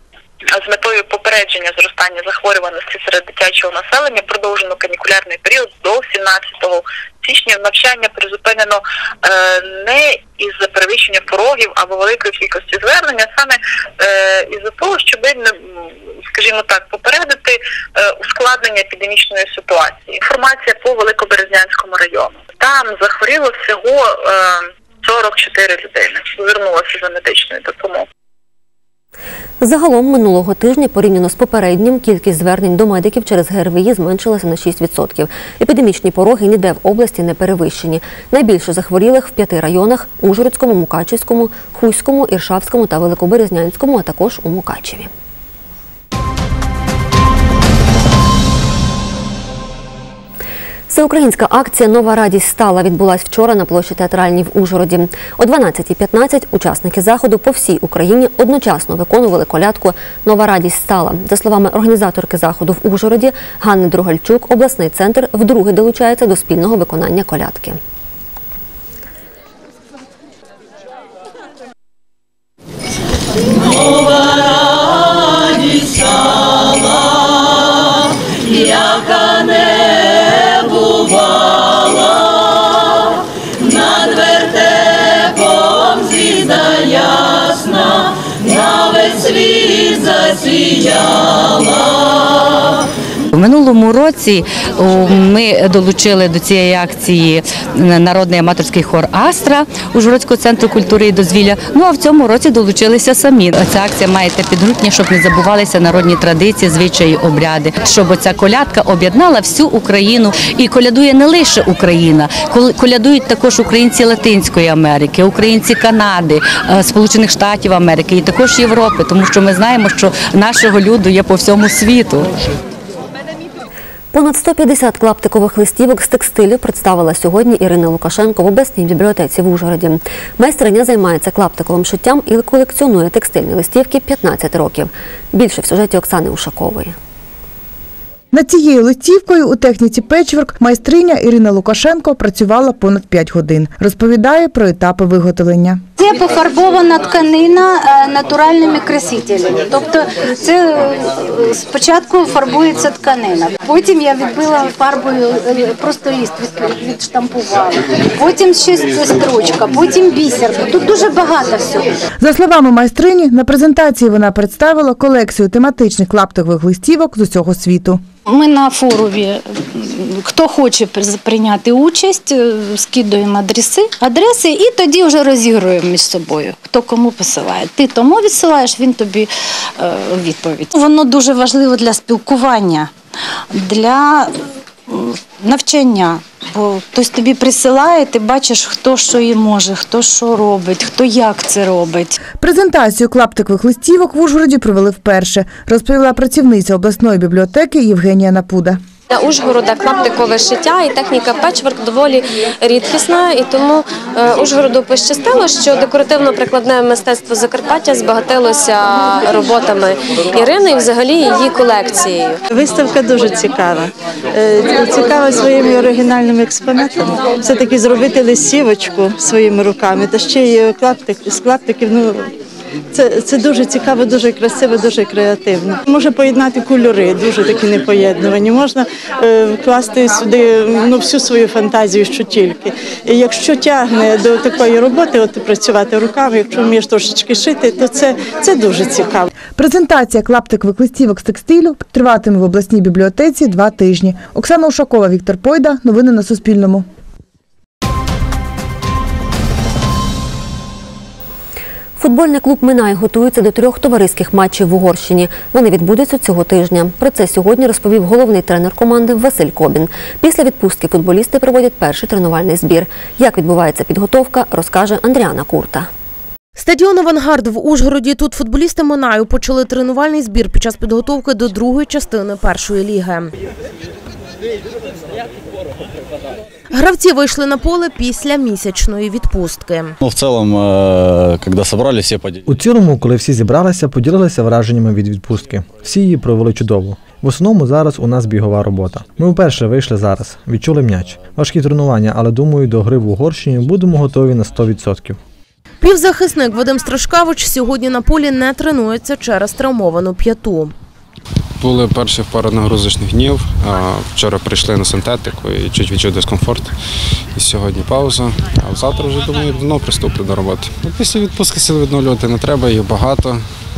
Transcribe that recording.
з метою попередження зростання захворюваності серед дитячого населення продовжено канікулярний період до 17 січня. Навчання призупинено е, не із-за перевищення порогів або великої кількості звернень, а саме е, із-за того, щоб не скажімо так, попередити е, ускладнення епідемічної ситуації. Інформація по Великоберезнянському району. Там захворіло всього 44 людини. Звернулося за медичною допомогою. Загалом минулого тижня, порівняно з попереднім, кількість звернень до медиків через ГРВІ зменшилася на 6%. Епідемічні пороги ніде в області не перевищені. Найбільше захворілих в п'яти районах – Ужгородському, Мукачівському, Хуському, Іршавському та Великоберезнянському, а також у Мукачеві. Всеукраїнська акція Нова радість стала відбулась вчора на площі театральній в Ужгороді. О 12.15 учасники заходу по всій Україні одночасно виконували колядку Нова радість стала. За словами організаторки заходу в Ужгороді Ганни Другальчук, обласний центр вдруге долучається до спільного виконання колядки. Hallelujah. У минулому році ми долучили до цієї акції народний аматорський хор Астра Ужгородського центру культури і дозвілля. Ну а в цьому році долучилися самі. Ця акція має те підґрунтя, щоб не забувалися народні традиції, звичаї, обряди, щоб ця колядка об'єднала всю Україну і колядує не лише Україна, кол- колядують також українці Латинської Америки, українці Канади, е, Сполучених Штатів Америки і також Європи, тому що ми знаємо, що нашого люду є по всьому світу. Понад 150 клаптикових листівок з текстилю представила сьогодні Ірина Лукашенко в обласній бібліотеці в Ужгороді. Майстриня займається клаптиковим шиттям і колекціонує текстильні листівки 15 років. Більше в сюжеті Оксани Ушакової. Над цією листівкою у техніці печворк майстриня Ірина Лукашенко працювала понад 5 годин. Розповідає про етапи виготовлення. Це пофарбована тканина е, натуральними красителями. Тобто це е, спочатку фарбується тканина, потім я відбила фарбою, е, просто ліст від- відштампувала, потім ще строчка, потім бісер. Тут дуже багато всього. За словами майстрині, на презентації вона представила колекцію тематичних клаптикових листівок з усього світу. Ми на форумі, хто хоче приз- прийняти участь, скидуємо адреси, адреси і тоді вже розігруємо між собою. Хто кому посилає. Ти тому відсилаєш, він тобі е, відповідь. Воно дуже важливо для спілкування, для навчання. Бо хтось тобі присилає, ти бачиш, хто що і може, хто що робить, хто як це робить. Презентацію клаптикових листівок в Ужгороді провели вперше, розповіла працівниця обласної бібліотеки Євгенія Напуда. Для Ужгорода клаптикове шиття і техніка печворк доволі рідкісна, і тому е, Ужгороду пощастило, що декоративно-прикладне мистецтво Закарпаття збагатилося роботами Ірини і взагалі її колекцією. Виставка дуже цікава. Е, Цікава своїми оригінальними експонатами. Все-таки зробити листівочку своїми руками, та ще й клаптик, з клаптиків. Ну, це, це дуже цікаво, дуже красиво, дуже креативно. Може поєднати кольори, дуже такі непоєднувані. Можна е, вкласти сюди ну, всю свою фантазію, що тільки. І якщо тягне до такої роботи, от працювати руками, якщо вмієш трошечки шити, то це, це дуже цікаво. Презентація клаптикових листівок з текстилю триватиме в обласній бібліотеці два тижні. Оксана Ушакова, Віктор Пойда. Новини на Суспільному. Футбольний клуб Минай готується до трьох товариських матчів в Угорщині. Вони відбудуться цього тижня. Про це сьогодні розповів головний тренер команди Василь Кобін. Після відпустки футболісти проводять перший тренувальний збір. Як відбувається підготовка, розкаже Андріана Курта. Стадіон «Авангард» в Ужгороді. Тут футболісти Минаю почали тренувальний збір під час підготовки до другої частини першої ліги. Гравці вийшли на поле після місячної відпустки. Ну, в целом, э, когда собрались, все. У цілому, коли всі зібралися, поділилися враженнями від відпустки. Всі її провели чудово. В основному зараз у нас бігова робота. Ми вперше вийшли зараз, відчули м'яч. Важкі тренування, але думаю, до гри в Угорщині будемо готові на 100%. Півзахисник Вадим Страшкавич сьогодні на полі не тренується через травмовану п'яту. Були перших пару нагрузочних днів. Вчора прийшли на синтетику і чуть відчув дискомфорт. І сьогодні пауза. А завтра вже думаю, знову приступлю до роботи. Ну, Після відпустки сил відновлювати не треба, їх багато.